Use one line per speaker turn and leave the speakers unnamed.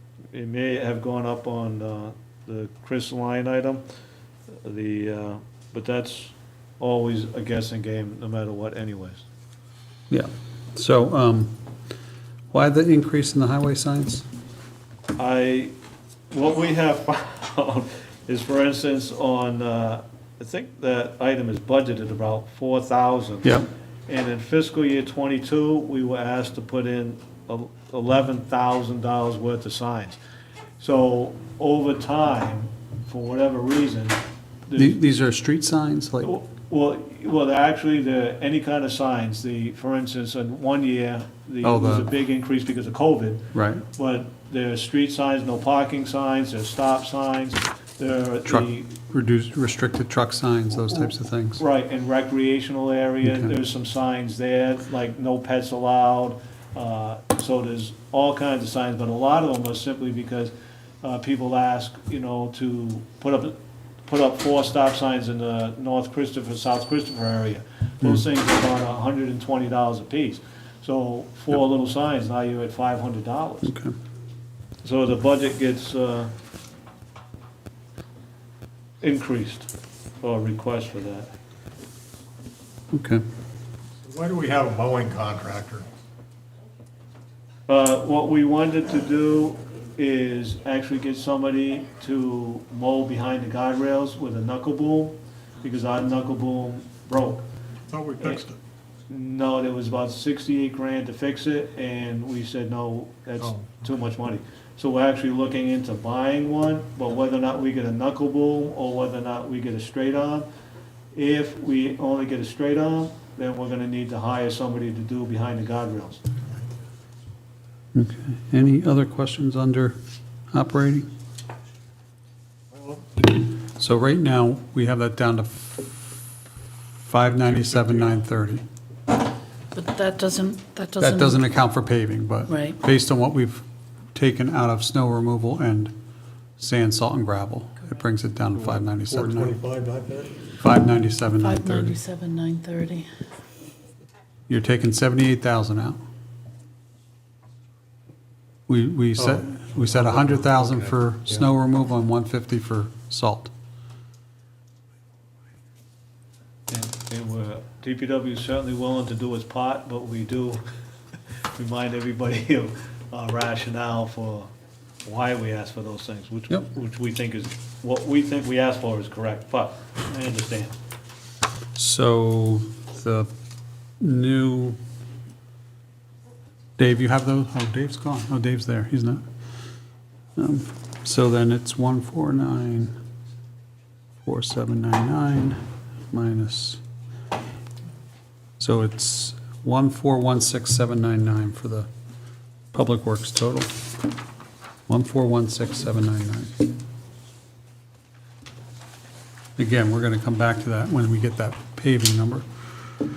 it may have gone up on uh, the Chris line item, the, uh, but that's always a guessing game, no matter what anyways.
Yeah, so, um, why the increase in the highway signs?
I, what we have found is, for instance, on, uh, I think that item is budgeted about four thousand.
Yeah.
And in fiscal year twenty-two, we were asked to put in eleven thousand dollars worth of signs. So over time, for whatever reason,
The- These are street signs, like,
well, well, actually, the, any kind of signs, the, for instance, in one year, the,
Oh,
there was a
the-
big increase because of COVID.
right,
But there are street signs, no parking signs, there's stop signs, there are
truck,
the,
reduced, restricted truck signs, those types of things.
right, in recreational area,
Okay.
there's some signs there, like no pets allowed. uh, So there's all kinds of signs, but a lot of them are simply because uh, people ask, you know, to put up, put up four stop signs in the North Christopher, South Christopher area.
Hmm.
Those things are about hundred and twenty dollars apiece. So four little signs, now you're at five hundred dollars.
Okay,
So the budget gets uh, increased, or request for that.
okay.
Why do we have a mowing contractor?
Uh, What we wanted to do is actually get somebody to mow behind the guardrails with a knuckle boom, because our knuckle boom broke.
Thought we fixed it.
No, there was about sixty-eight grand to fix it, and we said, no, that's
Oh.
too much money. So we're actually looking into buying one, but whether or not we get a knuckle boom, or whether or not we get a straight arm. If we only get a straight arm, then we're gonna need to hire somebody to do behind the guardrails.
Okay. Any other questions under operating? So right now, we have that down to five ninety-seven, nine thirty.
But that doesn't, that
That
doesn't.
doesn't account for paving, but
Right.
based on what we've taken out of snow removal and sand, salt, and gravel, it brings it down to five
Four
ninety-seven, nine,
twenty-five, not that?
five ninety-seven, nine
Five
thirty.
ninety-seven, nine thirty.
You're taking seventy-eight thousand out. We, we set, we set a hundred thousand for snow removal and one fifty for salt.
And- And we're, DPW is certainly willing to do its part, but we do remind everybody of our rationale for why we ask for those things, which,
Yep.
which we think is, what we think we asked for is correct, but I understand.
So the new, Dave, you have those? Oh, Dave's gone. Oh, Dave's there. He's not. Um, So then it's one four nine, four seven nine nine minus, so it's one four one six seven nine nine for the Public Works total. One four one six seven nine nine. Again, we're gonna come back to that when we get that paving number.